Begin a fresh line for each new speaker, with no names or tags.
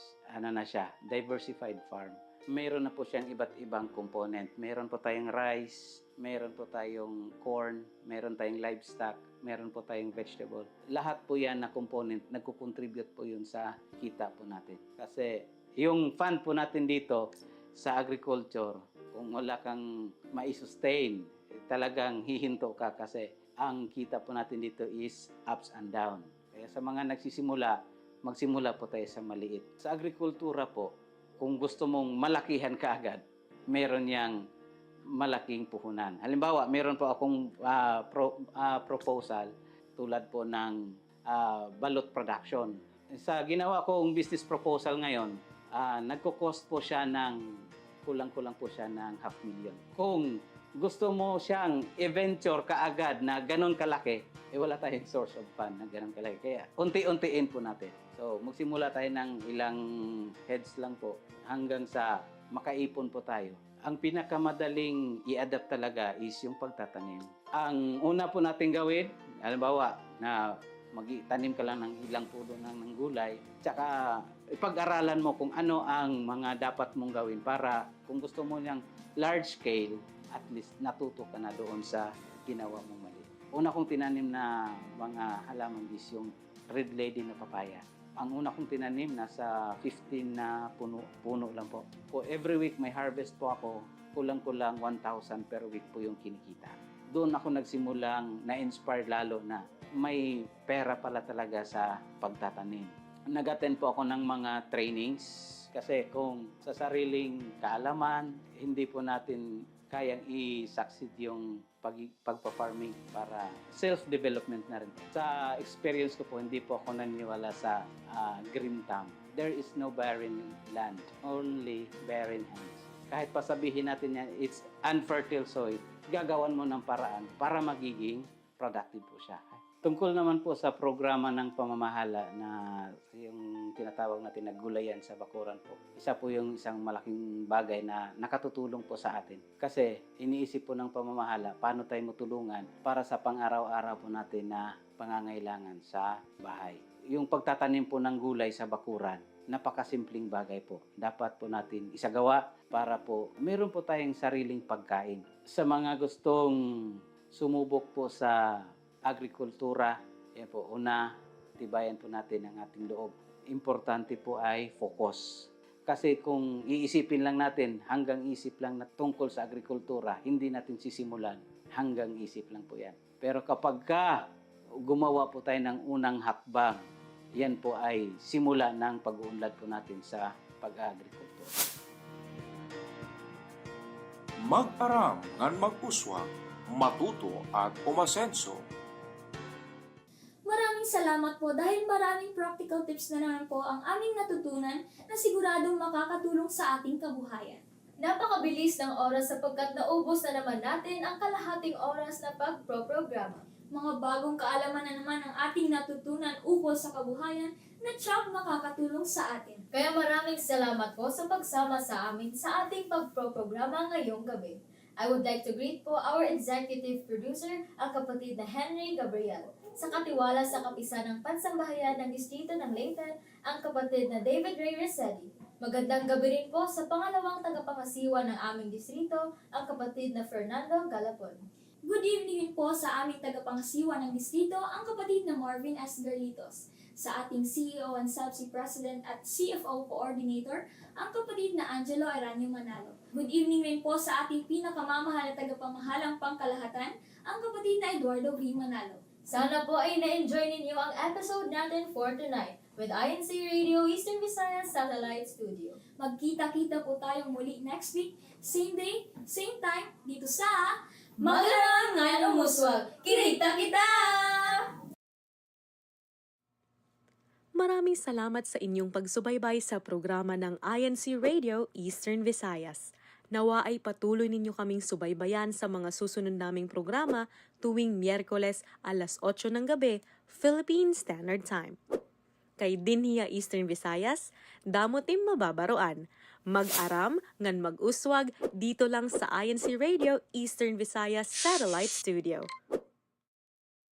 ano na siya, diversified farm. Meron na po siyang iba't ibang component. Meron po tayong rice, meron po tayong corn, meron tayong livestock, meron po tayong vegetable. Lahat po yan na component, nagko-contribute po yun sa kita po natin. Kasi yung fund po natin dito sa agriculture, kung wala kang mai-sustain, talagang hihinto ka kasi ang kita po natin dito is ups and down. Kaya sa mga nagsisimula, magsimula po tayo sa maliit. Sa agrikultura po, kung gusto mong malakihan ka agad, meron yang malaking puhunan. Halimbawa, meron po akong ah, pro- ah, proposal tulad po ng ah, balot production. Sa ginawa kong business proposal ngayon, ah, nagko-cost po siya ng kulang-kulang po siya ng half million. Kung gusto mo siyang i-venture kaagad na ganun kalaki, eh wala tayong source of fund na ganun kalaki. Kaya unti-untiin po natin. So magsimula tayo ng ilang heads lang po hanggang sa makaipon po tayo. Ang pinakamadaling i-adapt talaga is yung pagtatanim. Ang una po natin gawin, halimbawa na magtanim ka lang ng ilang puno ng, ng gulay, tsaka ipag-aralan mo kung ano ang mga dapat mong gawin para kung gusto mo niyang large scale, at least natuto ka na doon sa ginawa mong mali. Una kong tinanim na mga halaman is yung red lady na papaya. Ang una kong tinanim, nasa 15 na puno, puno lang po. Po, every week may harvest po ako, kulang-kulang 1,000 per week po yung kinikita. Doon ako nagsimulang na-inspire lalo na may pera pala talaga sa pagtatanim. Nag-attend po ako ng mga trainings kasi kung sa sariling kaalaman, hindi po natin kayang i-succeed yung pag pagpa-farming para self-development na rin. Sa experience ko po, hindi po ako naniniwala sa ah, green thumb. There is no barren land, only barren hands. Kahit pa sabihin natin yan, it's unfertile soil, gagawan mo ng paraan para magiging productive po siya. Tungkol naman po sa programa ng pamamahala na yung tinatawag natin na gulayan sa bakuran po. Isa po yung isang malaking bagay na nakatutulong po sa atin. Kasi iniisip po ng pamamahala paano tayo matulungan para sa pang-araw-araw po natin na pangangailangan sa bahay. Yung pagtatanim po ng gulay sa bakuran, napakasimpleng bagay po. Dapat po natin isagawa para po meron po tayong sariling pagkain. Sa mga gustong sumubok po sa agrikultura, yan po, una, tibayan po natin ang ating loob. importante po ay focus. Kasi kung iisipin lang natin hanggang isip lang na tungkol sa agrikultura, hindi natin sisimulan. Hanggang isip lang po yan. Pero kapag ka gumawa po tayo ng unang hakbang, yan po ay simula ng pag-uunlad po natin sa pag-agrikultura.
Mag-aram ngan mag-uswag, matuto at umasenso.
Maraming salamat po dahil maraming practical tips na naman po ang aming natutunan na siguradong makakatulong sa ating kabuhayan.
Napakabilis ng oras sapagkat naubos na naman natin ang kalahating oras na pagproprograma.
Mga bagong kaalaman na naman ang ating natutunan ukol sa kabuhayan na tsak makakatulong sa atin.
Kaya maraming salamat po sa pagsama sa amin sa ating pagproprograma ngayong gabi. I would like to greet po our executive producer, ang kapatid na Henry Gabriel. Sa katiwala sa kapisan ng pansambahayan ng distrito ng Leyte, ang kapatid na David Ray Resetti. Magandang gabi rin po sa pangalawang tagapangasiwa ng aming distrito, ang kapatid na Fernando Galapon.
Good evening po sa aming tagapangasiwa ng distrito, ang kapatid na Marvin S. Garlitos. Sa ating CEO and SABSI President at CFO Coordinator, ang kapatid na Angelo Aranyo Manalo. Good evening rin po sa ating pinakamamahal na tagapamahalang pangkalahatan, ang kapatid na Eduardo V. Manalo.
Sana po ay na-enjoy ninyo ang episode natin for tonight with INC Radio Eastern Visayas Satellite Studio.
Magkita-kita po tayong muli next week, same day, same time, dito sa
Magalang nga umuswag! Kinita kita!
Maraming salamat sa inyong pagsubaybay sa programa ng INC Radio Eastern Visayas. Nawa ay patuloy ninyo kaming subaybayan sa mga susunod naming programa tuwing Miyerkules alas 8 ng gabi, Philippine Standard Time. Kay Dinhiya Eastern Visayas, damotim mababaroan. Mag-aram ngan mag-uswag dito lang sa INC Radio Eastern Visayas Satellite Studio.